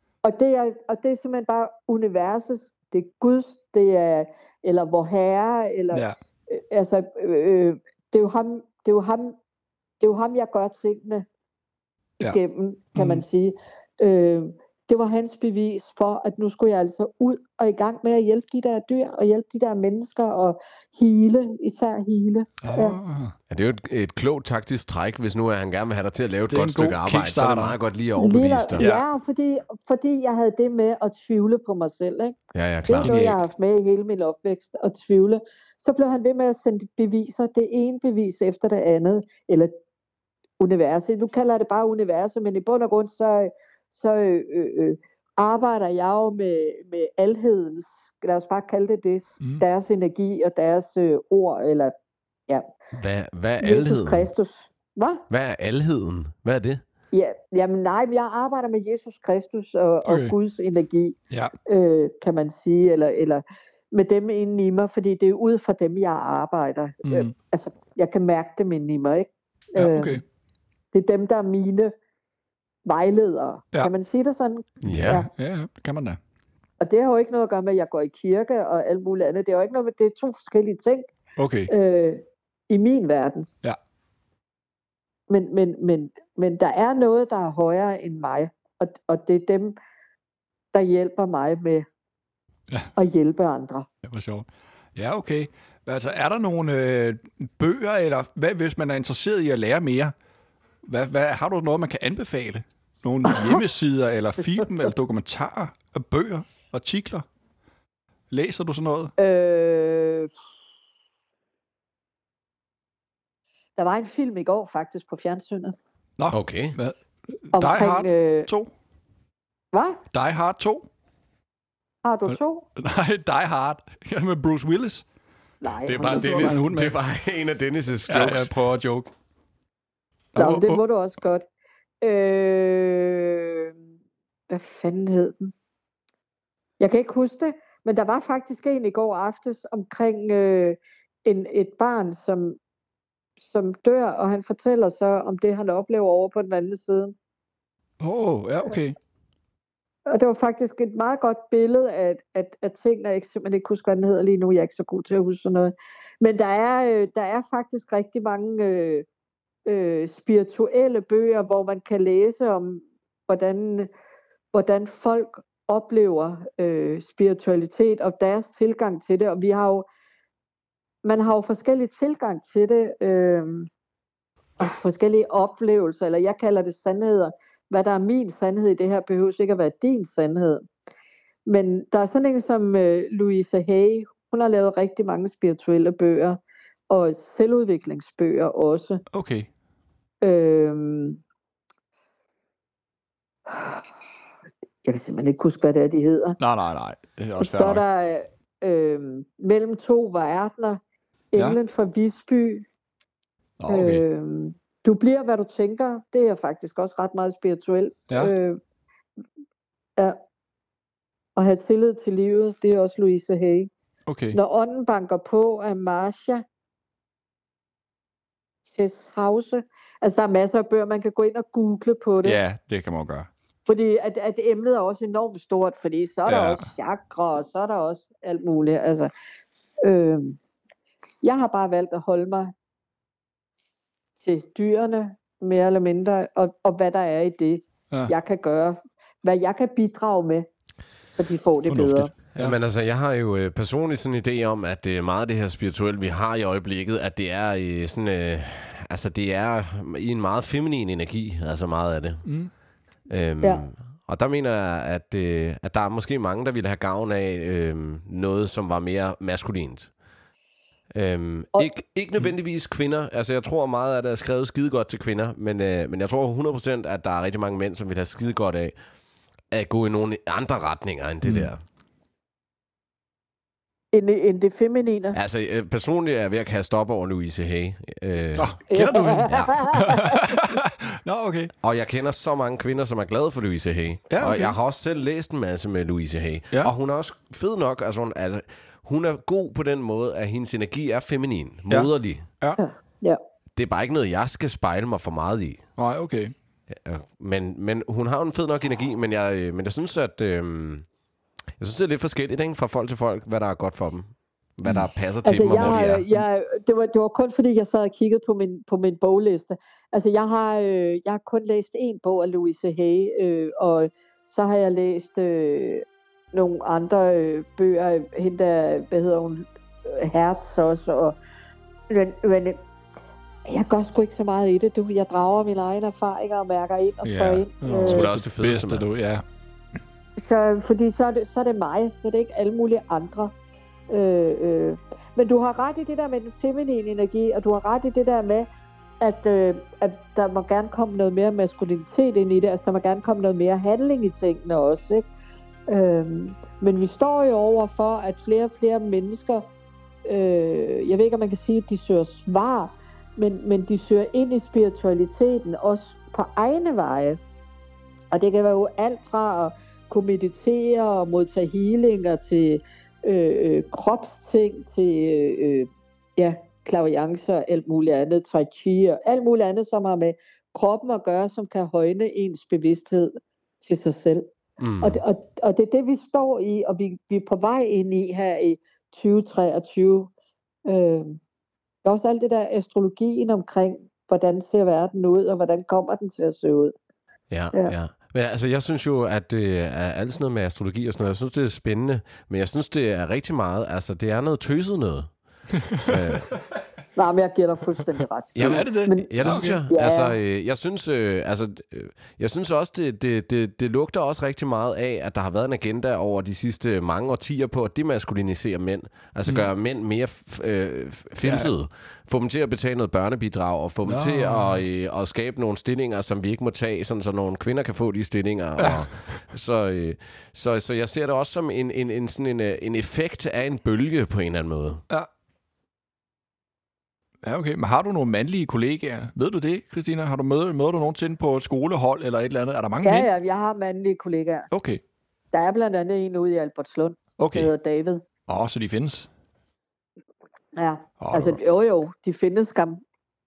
Og, det er, og det er simpelthen bare universets, det er Guds, det er, eller vor herre, eller, Ja. ja. øh, altså, øh, øh, det er jo ham, det er jo ham, det er jo ham, jeg gør tingene Ja. igennem, kan man Mhm. sige. Øh, det var hans bevis for, at nu skulle jeg altså ud og i gang med at hjælpe de der dyr, og hjælpe de der mennesker, og hele, især hele. Ah. Ja, det er jo et, et klogt taktisk træk, hvis nu at han gerne vil have dig til at lave et Det er godt en god stykke arbejde. Så er det kickstarter. meget godt lige at overbevise Lige- dig. Ja. Ja, fordi, fordi jeg havde det med at tvivle på mig selv. Ikke? Ja, ja, Det er klart. noget, jeg har Genialt. haft med i hele min opvækst, at tvivle. Så blev han ved med at sende beviser, det ene bevis efter det andet, eller universet. Nu kalder jeg det bare universet, men i bund og grund, så, så øh, øh, arbejder jeg jo med, med alhedens, lad os bare kalde det det, Mm. mm. deres energi og deres øh, ord, eller Hvad, hvad er Jesus alheden? Kristus. Hvad? Hvad er alheden? Hvad er det? Ja, jamen nej, men jeg arbejder med Jesus Kristus og, okay. Okay. og Guds energi, Ja. øh, kan man sige, eller, eller med dem inden i mig, fordi det er ud fra dem, jeg arbejder. Mm. Øh, Mm. altså, jeg kan mærke dem inden i mig, ikke? Ja, Øh, okay. det er dem, der er mine vejledere, Ja. ja. kan man sige det sådan? Ja. Ja, ja, det kan man da. Og det har jo ikke noget at gøre med, at jeg går i kirke og alt muligt andet. Det er jo ikke noget med, det er to forskellige ting Okay. øh, i min verden. Ja. Men, men, men, men der er noget, der er højere end mig, og, og det er dem, der hjælper mig med Ja. at hjælpe andre. Det var sjovt. Ja, okay. Altså, er der nogle øh, bøger, eller hvad, hvis man er interesseret i at lære mere? Hvad, hvad, har du noget, man kan anbefale? Nogle hjemmesider, eller film, eller dokumentarer, og bøger, artikler? Læser du sådan noget? Øh, der var en film i går faktisk på fjernsynet. Nå, Okay. Hard. øh, to. hvad? Die Hard 2? Har du to? Nej, Die Hard. Ja, med Bruce Willis. Nej. Det er hold bare, nu det er op. Dennis, en hund med. det er bare en af Dennis' Ja, jeg jokes. prøver at joke. Nå, Åh, men det åh. må du også godt. Øh, hvad fanden hed den? Jeg kan ikke huske det, men der var faktisk en i går aftes omkring øh, en, et barn, som, som dør, og han fortæller så om det, han oplever over på den anden side. Åh, oh, ja, okay. Og det var faktisk et meget godt billede af, at, at ting, der ikke simpelthen ikke husker, hvad den hedder lige nu. Jeg er ikke så god til at huske sådan noget. Men der er, øh, der er faktisk rigtig mange øh, øh, spirituelle bøger, hvor man kan læse om, hvordan, hvordan folk oplever øh, spiritualitet og deres tilgang til det. Og vi har jo, man har jo forskellige tilgang til det, øh, og forskellige oplevelser, eller jeg kalder det sandheder hvad der er min sandhed i det her, behøver ikke at være din sandhed. Men der er sådan en som øh, Louise Hay, hun har lavet rigtig mange spirituelle bøger, og selvudviklingsbøger også. Okay. Øhm, jeg kan simpelthen ikke huske, hvad det er, de hedder. Nej, nej, nej. Det er Og også så fair er nok. der øh, Mellem to verdener, Ja. Englen ja. fra Visby, Nå, okay. Øhm, du bliver, hvad du tænker. Det er faktisk også ret meget spirituelt. Ja. Øh, ja. At have tillid til livet, det er også Louise Hay. okay. Når ånden banker på af Marcia Tesshause. Altså, der er masser af bøger, man kan gå ind og google på det. Ja, det kan man gøre. Fordi at, at emnet er også enormt stort, fordi så er der Ja. også chakra, og så er der også alt muligt. Altså, øh, jeg har bare valgt at holde mig til dyrene, mere eller mindre, og, og hvad der er i det, Ja. jeg kan gøre. Hvad jeg kan bidrage med, så de får det Fornuftigt. bedre. Ja. Ja. Jamen altså, jeg har jo øh, personligt sådan en idé om, at det er meget af det her spirituelle, vi har i øjeblikket, at det er øh, sådan... Øh, altså, det er i en meget feminin energi, altså meget af det. Mm. Øhm, Ja. ja. Og der mener jeg, at, øh, at der er måske mange, der ville have gavn af øh, noget, som var mere maskulint. Øhm, Og- ikke, ikke nødvendigvis kvinder. Altså, jeg tror meget af det er skrevet skide godt til kvinder, men, øh, men jeg tror 100% at der er rigtig mange mænd, som vil have skide godt af at gå i nogle andre retninger end det Mm. mm. der. End, end det feminine. Altså, øh, personligt er jeg ved at kaste op over Louise Hay. Øh, Nå, kender du hende? Ja. Nå, okay. Og jeg kender så mange kvinder, som er glade for Louise Hay. Ja, okay. Og jeg har også selv læst en masse med Louise Hay. Ja. Og hun er også fed nok. Altså, hun, altså, hun er god på den måde, at hendes energi er feminin, Ja. moderlig. ja. Det er bare ikke noget, jeg skal spejle mig for meget i. Nej, okay. Ja, Men, men hun har jo en fed nok energi, men jeg, øh, men jeg synes, at... Øh, jeg synes, det er lidt forskelligt ikke? fra folk til folk, hvad der er godt for dem. Hvad der passer til Altså, dem, og jeg, hvor de er. har- jeg, det, var, det var kun fordi, jeg sad og kiggede på min, på min bogliste. Altså, jeg har, øh, jeg har kun læst en bog af Louise Hay, øh, og så har jeg læst øh, nogle andre øh, bøger. Hende der, hvad hedder hun? Hertz også. Og, men, men øh, jeg gør sgu ikke så meget i det. Du, jeg drager mine egne erfaringer og mærker ind og Ja. spørger ind. Nå. Det er Øh, sgu da også det fedeste, Bedste, mand. du, ja. så, fordi så er, det, så er det mig, så er det ikke alle mulige andre. Øh, øh. Men du har ret i det der med den feminine energi, og du har ret i det der med, at, øh, at der må gerne komme noget mere maskulinitet ind i det. Altså, der må gerne komme noget mere handling i tingene også, ikke? Øhm, men vi står jo over for, at flere og flere mennesker, øh, jeg ved ikke, om man kan sige, at de søger svar, men, men de søger ind i spiritualiteten, også på egne veje. Og det kan være jo alt fra at kunne meditere og modtage healinger til øh, øh, kropsting, til øh, øh, ja, klaviancer og alt muligt andet, tai chi og alt muligt andet, som har med kroppen at gøre, som kan højne ens bevidsthed til sig selv. Mm. Og det, og, og det er det, vi står i, og vi, vi er på vej ind i her i 2023. Øh, der er også alt det der astrologien omkring, hvordan ser verden ud, og hvordan kommer den til at se ud. Ja, Ja. ja. ja. Men altså, jeg synes jo, at det er alt sådan noget med astrologi og sådan noget. Jeg synes, det er spændende, men jeg synes, det er rigtig meget. Altså, det er noget tøset noget. øh, Nej, men jeg giver dig fuldstændig ret. Jamen, er det det? Men- ja, det synes jeg. Ja. Altså, øh, jeg synes, øh, altså, øh, jeg synes også, det, det, det, det lugter også rigtig meget af, at der har været en agenda over de sidste mange årtier på at demaskulinisere mænd. Altså mm. gøre mænd mere f- øh, f- fimsede. Få dem til at betale noget børnebidrag, og få dem Nå. til at, øh, at skabe nogle stillinger, som vi ikke må tage, sådan, så nogle kvinder kan få de stillinger. Og, så, øh, så, så jeg ser det også som en, en, en, sådan en, øh, en effekt af en bølge på en eller anden måde. Ja. Ja, okay. Men har du nogle mandlige kollegaer? Ved du det, Christina? Har du møder, møder du nogensinde på et skolehold eller et eller andet? Er der mange Ja, mænd? ja, jeg har mandlige kollegaer. Okay, Der er blandt andet en ude i Albertslund, der okay. hedder David. Åh, så de findes. Ja, Åh, altså det er jo jo, de findes skam.